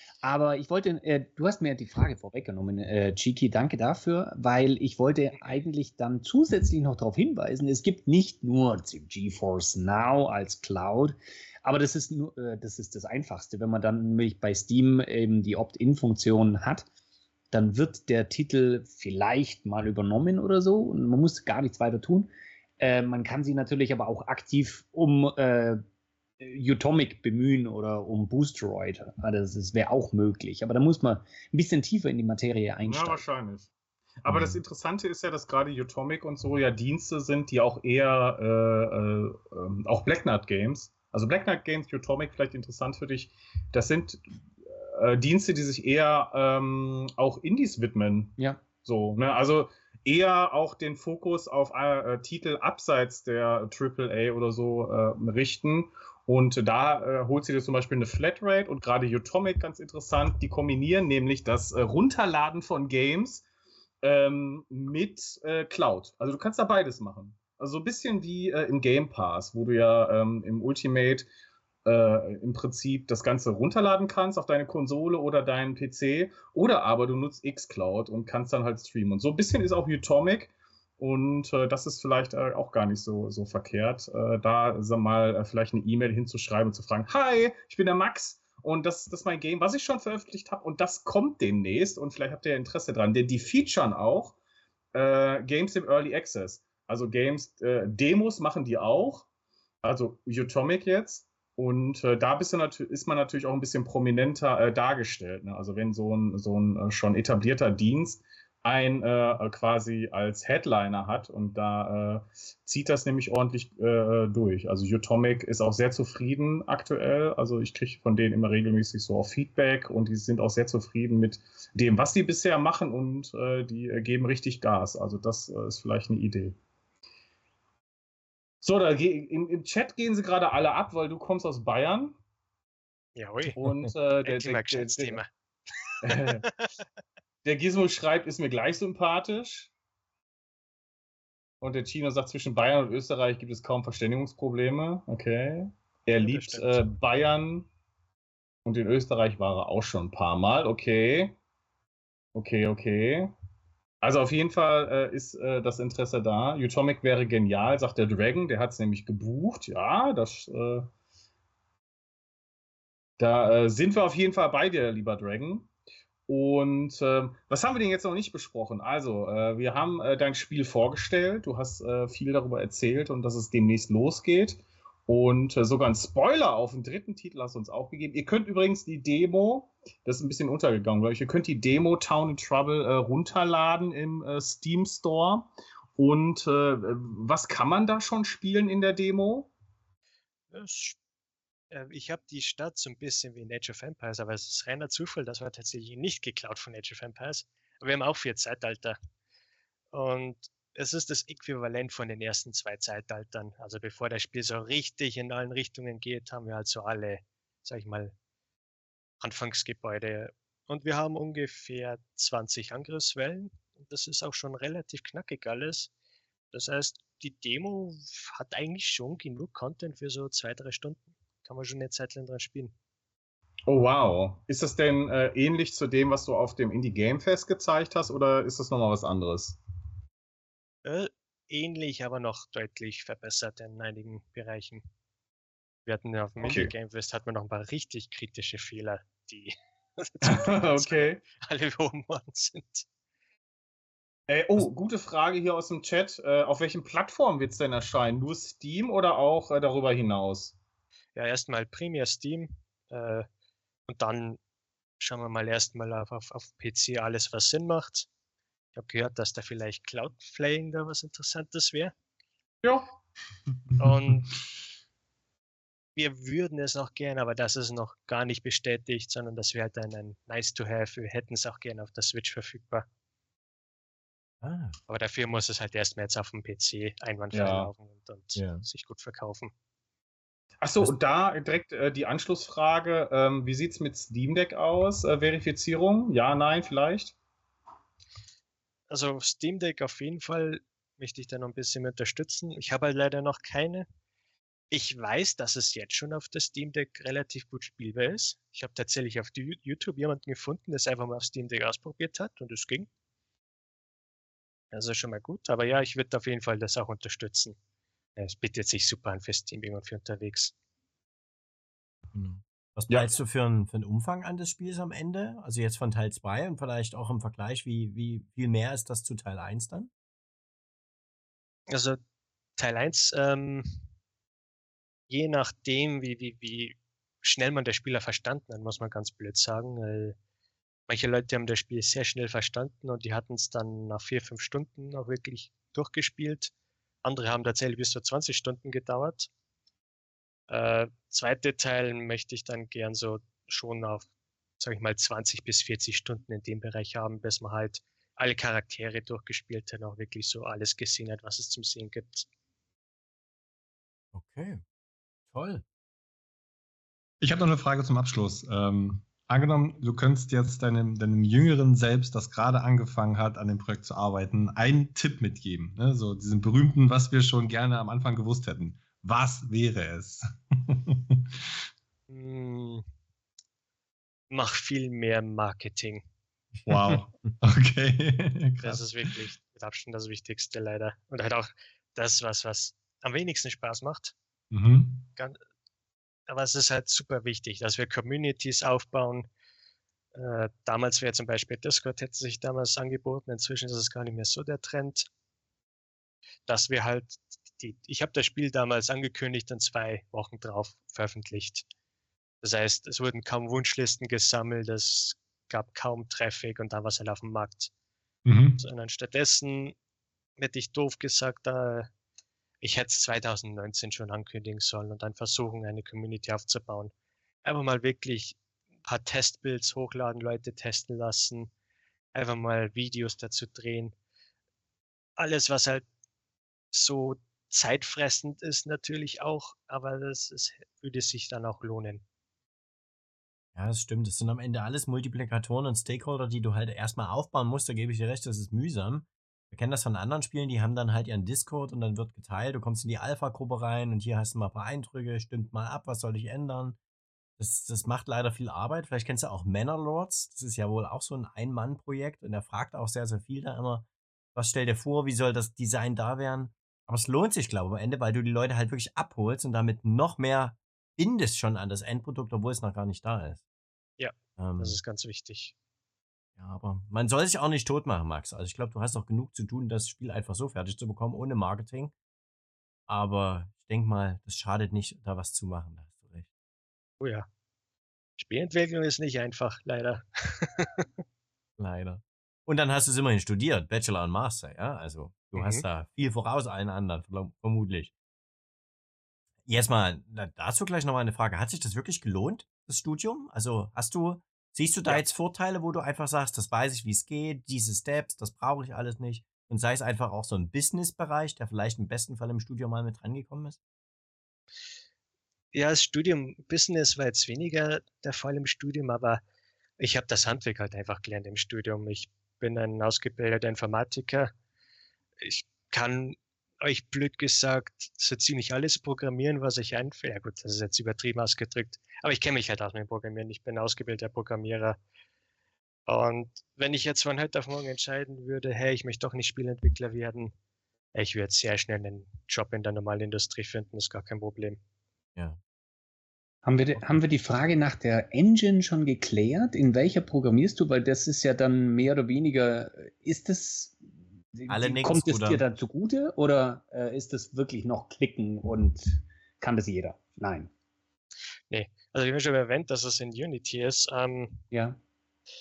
Aber ich wollte, äh, du hast mir die Frage vorweggenommen, äh, Chiki, danke dafür, weil ich wollte eigentlich dann zusätzlich noch darauf hinweisen, es gibt nicht nur GeForce Now als Cloud, aber das ist nur, äh, das ist das Einfachste. Wenn man dann nämlich bei Steam eben die Opt-in-Funktion hat, dann wird der Titel vielleicht mal übernommen oder so und man muss gar nichts weiter tun. Äh, man kann sie natürlich aber auch aktiv um äh, Utomic bemühen oder um Boosteroid. Also das wäre auch möglich. Aber da muss man ein bisschen tiefer in die Materie einsteigen. Ja, wahrscheinlich. Aber Mhm. das Interessante ist ja, dass gerade Utomic und so ja Dienste sind, die auch eher äh, äh, ähm, auch Black Knight Games, also Black Knight Games, Utomic vielleicht interessant für dich, das sind äh, Dienste, die sich eher ähm, auch Indies widmen. Ja. So, ne? Also eher auch den Fokus auf äh, Titel abseits der AAA oder so äh, richten. Und da äh, holt sie dir zum Beispiel eine Flatrate und gerade Utomic ganz interessant. Die kombinieren nämlich das äh, Runterladen von Games ähm, mit äh, Cloud. Also du kannst da beides machen. Also so ein bisschen wie äh, im Game Pass, wo du ja ähm, im Ultimate äh, im Prinzip das Ganze runterladen kannst auf deine Konsole oder deinen PC. Oder aber du nutzt xCloud und kannst dann halt streamen. Und so ein bisschen ist auch Utomic. Und äh, das ist vielleicht äh, auch gar nicht so, so verkehrt, äh, da sag mal äh, vielleicht eine E-Mail hinzuschreiben und zu fragen, hi, ich bin der Max und das, das ist mein Game, was ich schon veröffentlicht habe und das kommt demnächst und vielleicht habt ihr Interesse dran, denn die featuren auch äh, Games im Early Access. Also Games, äh, Demos machen die auch, also Utomic jetzt. Und da ist man natürlich auch ein bisschen prominenter dargestellt. Ne? Also wenn so ein, so ein schon etablierter Dienst ein äh, quasi als Headliner hat und da äh, zieht das nämlich ordentlich äh, durch. Also Utomic ist auch sehr zufrieden aktuell. Also ich kriege von denen immer regelmäßig so auch Feedback und die sind auch sehr zufrieden mit dem, was die bisher machen und äh, die äh, geben richtig Gas. Also das äh, ist vielleicht eine Idee. So, da ge- im, Chat gehen sie gerade alle ab, weil du kommst aus Bayern Ja, ui. und äh, der, der, der, Thema. der, der Gizmo schreibt, ist mir gleich sympathisch. Und der Chino sagt, zwischen Bayern und Österreich gibt es kaum Verständigungsprobleme. Okay. Er das liebt äh, Bayern und in Österreich war er auch schon ein paar Mal. Okay. Okay, okay. Also auf jeden Fall äh, ist äh, das Interesse da. Utomic wäre genial, sagt der Dragon. Der hat es nämlich gebucht. Ja, das. Äh, da äh, sind wir auf jeden Fall bei dir, lieber Dragon. Und ähm, was haben wir denn jetzt noch nicht besprochen? Also, äh, wir haben äh, dein Spiel vorgestellt. Du hast äh, viel darüber erzählt und dass es demnächst losgeht. Und äh, sogar ein Spoiler auf den dritten Titel hast du uns auch gegeben. Ihr könnt übrigens die Demo, das ist ein bisschen untergegangen, glaube ich, ihr könnt die Demo Town in Trouble äh, runterladen im äh, Steam Store. Und was kann man da schon spielen in der Demo? Es, äh, ich habe die Stadt so ein bisschen wie in Age of Empires, aber es ist reiner Zufall, das war tatsächlich nicht geklaut von Age of Empires. Aber wir haben auch vier Zeitalter. Und es ist das Äquivalent von den ersten zwei Zeitaltern. Also bevor das Spiel so richtig in allen Richtungen geht, haben wir halt so alle, sag ich mal, Anfangsgebäude. Und wir haben ungefähr 20 Angriffswellen. Das ist auch schon relativ knackig alles. Das heißt, die Demo hat eigentlich schon genug Content für so zwei, drei Stunden. Kann man schon eine Zeit lang dran spielen. Oh wow. Ist das denn äh, ähnlich zu dem, was du auf dem Indie Game Fest gezeigt hast, oder ist das nochmal was anderes? Äh, ähnlich, aber noch deutlich verbessert in einigen Bereichen. Wir hatten ja auf dem Okay. Indie Game Fest hatten wir noch ein paar richtig kritische Fehler, die okay. alle behoben worden sind. Äh, oh, gute Frage hier aus dem Chat. Äh, auf welchen Plattformen wird es denn erscheinen? Nur Steam oder auch äh, darüber hinaus? Ja, erstmal Premier Steam äh, und dann schauen wir mal erstmal auf, auf, auf PC alles, was Sinn macht. Ich habe gehört, dass da vielleicht Cloudflaying da was Interessantes wäre. Ja. Und wir würden es auch gerne, aber das ist noch gar nicht bestätigt, sondern das wäre halt ein, ein nice to have. Wir hätten es auch gerne auf der Switch verfügbar. Ah, Aber dafür muss es halt erstmal jetzt auf dem PC einwandfrei Ja. laufen und, und Ja. sich gut verkaufen. Achso, und da direkt äh, die Anschlussfrage. Ähm, wie sieht es mit Steam Deck aus? Äh, Verifizierung? Ja, nein, vielleicht? Also Steam Deck auf jeden Fall möchte ich da noch ein bisschen unterstützen. Ich habe halt leider noch keine. Ich weiß, dass es jetzt schon auf der Steam Deck relativ gut spielbar ist. Ich habe tatsächlich auf YouTube jemanden gefunden, der es einfach mal auf Steam Deck ausprobiert hat und es ging. Also schon mal gut. Aber ja, ich würde auf jeden Fall das auch unterstützen. Es bietet sich super an für Steaming und für unterwegs. genau. Was Ja. du für einen für einen Umfang an des Spiels am Ende? Also jetzt von Teil 2 und vielleicht auch im Vergleich, wie, wie viel mehr ist das zu Teil 1 dann? Also Teil 1, ähm, je nachdem, wie, wie, wie schnell man der Spieler verstanden hat, muss man ganz blöd sagen. Weil manche Leute haben das Spiel sehr schnell verstanden und die hatten es dann nach vier, fünf Stunden auch wirklich durchgespielt. Andere haben tatsächlich bis zu 20 Stunden gedauert. Äh, zweite Teil möchte ich dann gern so schon auf, sag ich mal, 20 bis 40 Stunden in dem Bereich haben, bis man halt alle Charaktere durchgespielt hat und auch wirklich so alles gesehen hat, was es zum Sehen gibt. Okay, toll. Ich habe noch eine Frage zum Abschluss. Ähm, angenommen, du könntest jetzt deinem, deinem jüngeren Selbst, das gerade angefangen hat, an dem Projekt zu arbeiten, einen Tipp mitgeben. Ne? So diesen berühmten, was wir schon gerne am Anfang gewusst hätten. Was wäre es? hm, mach viel mehr Marketing. Wow. Okay. das ist wirklich mit Abstand das Wichtigste leider. Und halt auch das, was, was am wenigsten Spaß macht. Mhm. Aber es ist halt super wichtig, dass wir Communities aufbauen. Äh, damals wäre zum Beispiel Discord hätte sich damals angeboten. Inzwischen ist es gar nicht mehr so der Trend. Dass wir halt die, ich habe das Spiel damals angekündigt und zwei Wochen drauf veröffentlicht. Das heißt, es wurden kaum Wunschlisten gesammelt, es gab kaum Traffic und da war es halt auf dem Markt. Mhm. Sondern stattdessen hätte ich doof gesagt, äh, ich hätte es 2019 schon ankündigen sollen und dann versuchen, eine Community aufzubauen. Einfach mal wirklich ein paar Testbuilds hochladen, Leute testen lassen, einfach mal Videos dazu drehen. Alles, was halt so zeitfressend ist natürlich auch, aber das ist, würde sich dann auch lohnen. Ja, das stimmt. Das sind am Ende alles Multiplikatoren und Stakeholder, die du halt erstmal aufbauen musst. Da gebe ich dir recht, das ist mühsam. Wir kennen das von anderen Spielen, die haben dann halt ihren Discord und dann wird geteilt. Du kommst in die Alpha-Gruppe rein und hier hast du mal ein paar Eindrücke, stimmt mal ab, was soll ich ändern. Das, das macht leider viel Arbeit. Vielleicht kennst du auch Manor Lords. Das ist ja wohl auch so ein Ein-Mann-Projekt und er fragt auch sehr, sehr viel da immer. Was stell dir vor, wie soll das Design da werden? Aber es lohnt sich, glaube ich, am Ende, weil du die Leute halt wirklich abholst und damit noch mehr bindest schon an das Endprodukt, obwohl es noch gar nicht da ist. Ja, ähm, das ist ganz wichtig. Ja, aber man soll sich auch nicht tot machen, Max. Also ich glaube, du hast noch genug zu tun, das Spiel einfach so fertig zu bekommen, ohne Marketing. Aber ich denke mal, das schadet nicht, da was zu machen. Da hast du recht. Oh ja. Spielentwicklung ist nicht einfach, leider. leider. Und dann hast du es immerhin studiert, Bachelor und Master, ja? Also du mhm. hast da viel voraus allen anderen, vermutlich. Jetzt mal dazu gleich nochmal eine Frage. Hat sich das wirklich gelohnt, das Studium? Also hast du Siehst du da ja. jetzt Vorteile, wo du einfach sagst, das weiß ich, wie es geht, diese Steps, das brauche ich alles nicht? Und sei es einfach auch so ein Business-Bereich, der vielleicht im besten Fall im Studium mal mit rangekommen ist? Ja, das Studium Business war jetzt weniger der Fall im Studium, aber ich habe das Handwerk halt einfach gelernt im Studium. Ich bin ein ausgebildeter Informatiker. Ich kann euch blöd gesagt so ziemlich alles programmieren, was ich einfällt. Ja gut, das ist jetzt übertrieben ausgedrückt. Aber ich kenne mich halt auch mit Programmieren. Ich bin ausgebildeter Programmierer. Und wenn ich jetzt von heute auf morgen entscheiden würde, hey, ich möchte doch nicht Spielentwickler werden, ich würde sehr schnell einen Job in der normalen Industrie finden, ist gar kein Problem. Ja. Haben wir, haben wir die Frage nach der Engine schon geklärt? In welcher programmierst du? Weil das ist ja dann mehr oder weniger, ist das alle nix, Kommt es dir dann zugute oder äh, ist es wirklich noch klicken und kann das jeder? Nein. Nee, also ich habe schon erwähnt, dass es in Unity ist. Ähm, ja.